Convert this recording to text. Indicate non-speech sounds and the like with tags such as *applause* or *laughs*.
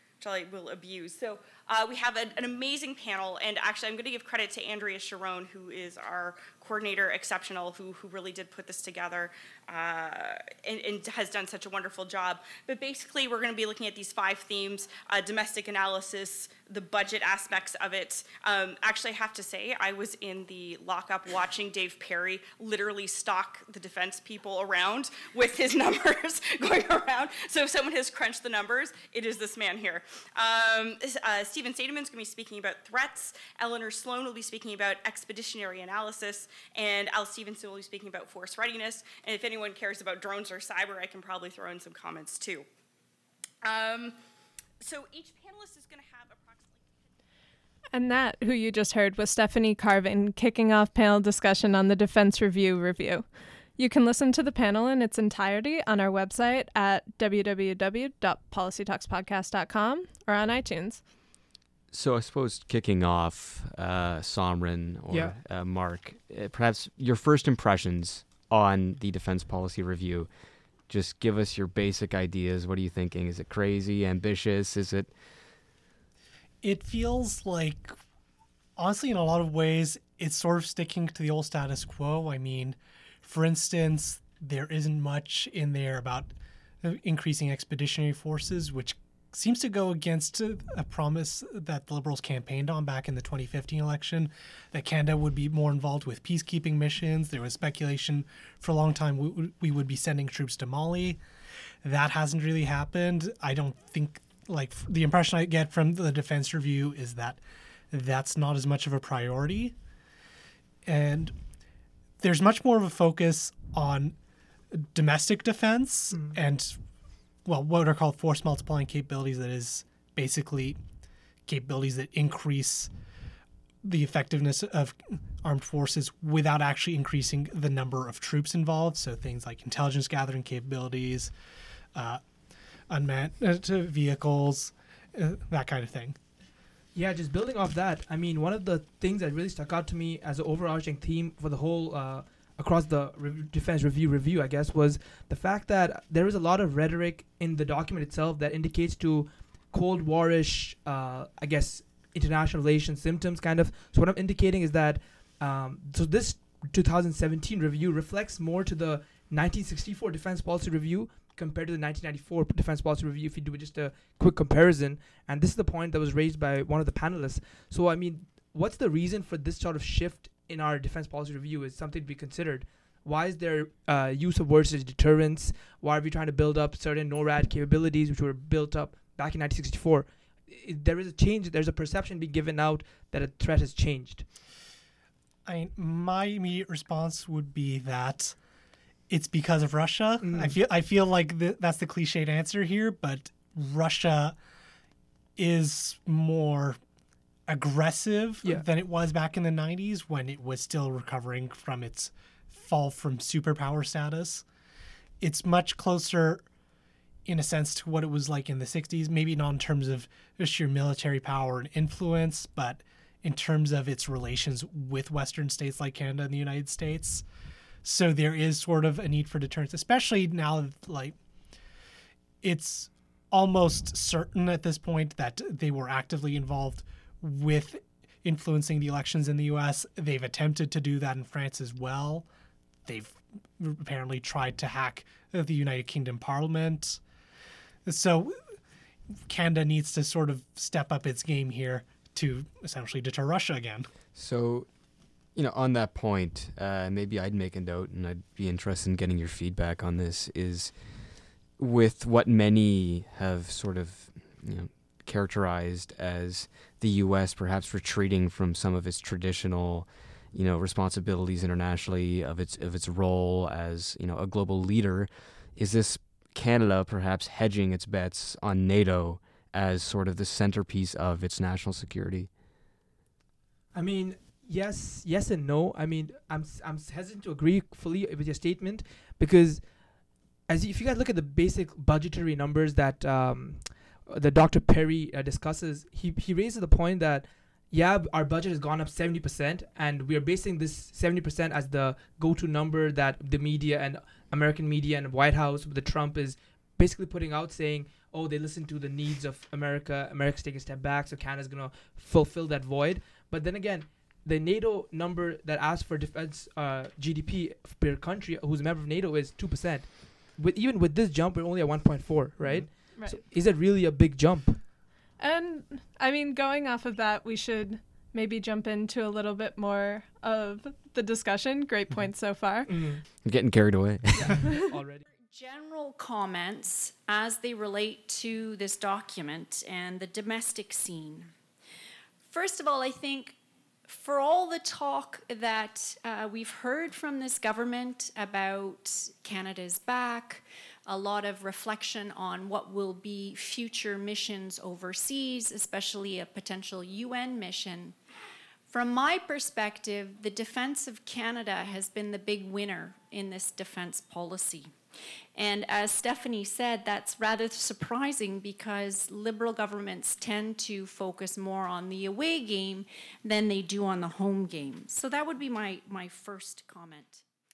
which I will abuse. So uh, we have an, an, amazing panel, and actually, I'm going to give credit to Andrea Charron, who is our coordinator exceptional, who, who really did put this together uh, and, and, has done such a wonderful job. But basically, we're going to be looking at these five themes uh, domestic analysis, the budget aspects of it. Um, actually, I have to say, I was in the lockup watching Dave Perry literally stalk the defense people around with his *laughs* numbers going around. So if someone has crunched the numbers, it is this man here. Um, uh, Saideman's going to be speaking about threats. Elinor Sloan will be speaking about expeditionary analysis. And Al Stevenson will be speaking about force readiness. And if anyone cares about drones or cyber, I can probably throw in some comments too. Um, so each panelist is going to have approximately. And that, who you just heard, was Stephanie Carvin kicking off panel discussion on the Defense Review review. You can listen to the panel in its entirety on our website at www.policytalkspodcast.com or on iTunes. So I suppose kicking off, uh, Somren or Yeah. uh, Mark, uh, perhaps your first impressions on the defense policy review. Just give us your basic ideas. What are you thinking? Is it crazy, ambitious? Is it? It feels like, honestly, in a lot of ways, it's sort of sticking to the old status quo. I mean, for instance, there isn't much in there about uh, increasing expeditionary forces, which seems to go against a promise that the Liberals campaigned on back in the 2015 election that Canada would be more involved with peacekeeping missions. There was speculation for a long time we, we would be sending troops to Mali. That hasn't really happened. I don't think, like, the impression I get from the defense review is that that's not as much of a priority. And there's much more of a focus on domestic defense mm. and well, what are called force multiplying capabilities. That is basically capabilities that increase the effectiveness of armed forces without actually increasing the number of troops involved. So things like intelligence gathering capabilities, uh, unmanned uh, vehicles, uh, that kind of thing. Yeah, just building off that, I mean, one of the things that really stuck out to me as an overarching theme for the whole uh, across the re- defense review review, I guess, was the fact that there is a lot of rhetoric in the document itself that indicates to Cold Warish, uh, I guess, international relations symptoms, kind of. So what I'm indicating is that um, so this 2017 review reflects more to the 1964 defense policy review compared to the 1994 defense policy review if you do just a quick comparison and this is the point that was raised by one of the panelists so i mean what's the reason for this sort of shift in our defense policy review is something to be considered. Why is there uh, use of words as deterrence? Why are we trying to build up certain NORAD capabilities which were built up back in 1964? there is a change. There's a perception being given out that a threat has changed. I my immediate response would be that it's because of Russia. Mm. I feel I feel like the, that's the cliched answer here, but Russia is more aggressive Yeah. than it was back in the 90s when it was still recovering from its fall from superpower status. It's much closer, in a sense, to what it was like in the 60s. Maybe not in terms of sheer military power and influence, but in terms of its relations with Western states like Canada and the United States. So there is sort of a need for deterrence, especially now that, like, it's almost certain at this point that they were actively involved with influencing the elections in the US. They've attempted to do that in France as well. They've apparently tried to hack the United Kingdom Parliament. So Canada needs to sort of step up its game here to essentially deter Russia again. So, you know, on that point, uh, maybe I'd make a note, and I'd be interested in getting your feedback on this. Is with what many have sort of, you know, characterized as the U.S. perhaps retreating from some of its traditional, you know, responsibilities internationally of its of its role as you know a global leader. Is this Canada perhaps hedging its bets on NATO as sort of the centerpiece of its national security? I mean, yes, yes and no. I mean, I'm I'm hesitant to agree fully with your statement because, as if you guys look at the basic budgetary numbers that um, that Dr. Perry uh, discusses, he he raises the point that yeah, our budget has gone up seventy percent, and we are basing this seventy percent as the go-to number that the media and American media and White House, with the Trump is basically putting out, saying, oh, they listen to the needs of America. America's taking a step back, so Canada's gonna fulfill that void. But then again, the NATO number that asks for defense uh, GDP per country who's a member of NATO is two percent. With even with this jump, we're only at one point four, right? Right. So is it really a big jump? And I mean, going off of that, we should maybe jump into a little bit more of the discussion. Great points so far. I'm getting carried away. *laughs* Already. General comments as they relate to this document and the domestic scene. First of all, I think for all the talk that uh, we've heard from this government about Canada's back, a lot of reflection on what will be future missions overseas, especially a potential UN mission. From my perspective, the defense of Canada has been the big winner in this defense policy. And as Stephanie said, that's rather surprising because liberal governments tend to focus more on the away game than they do on the home game. So that would be my, my first comment.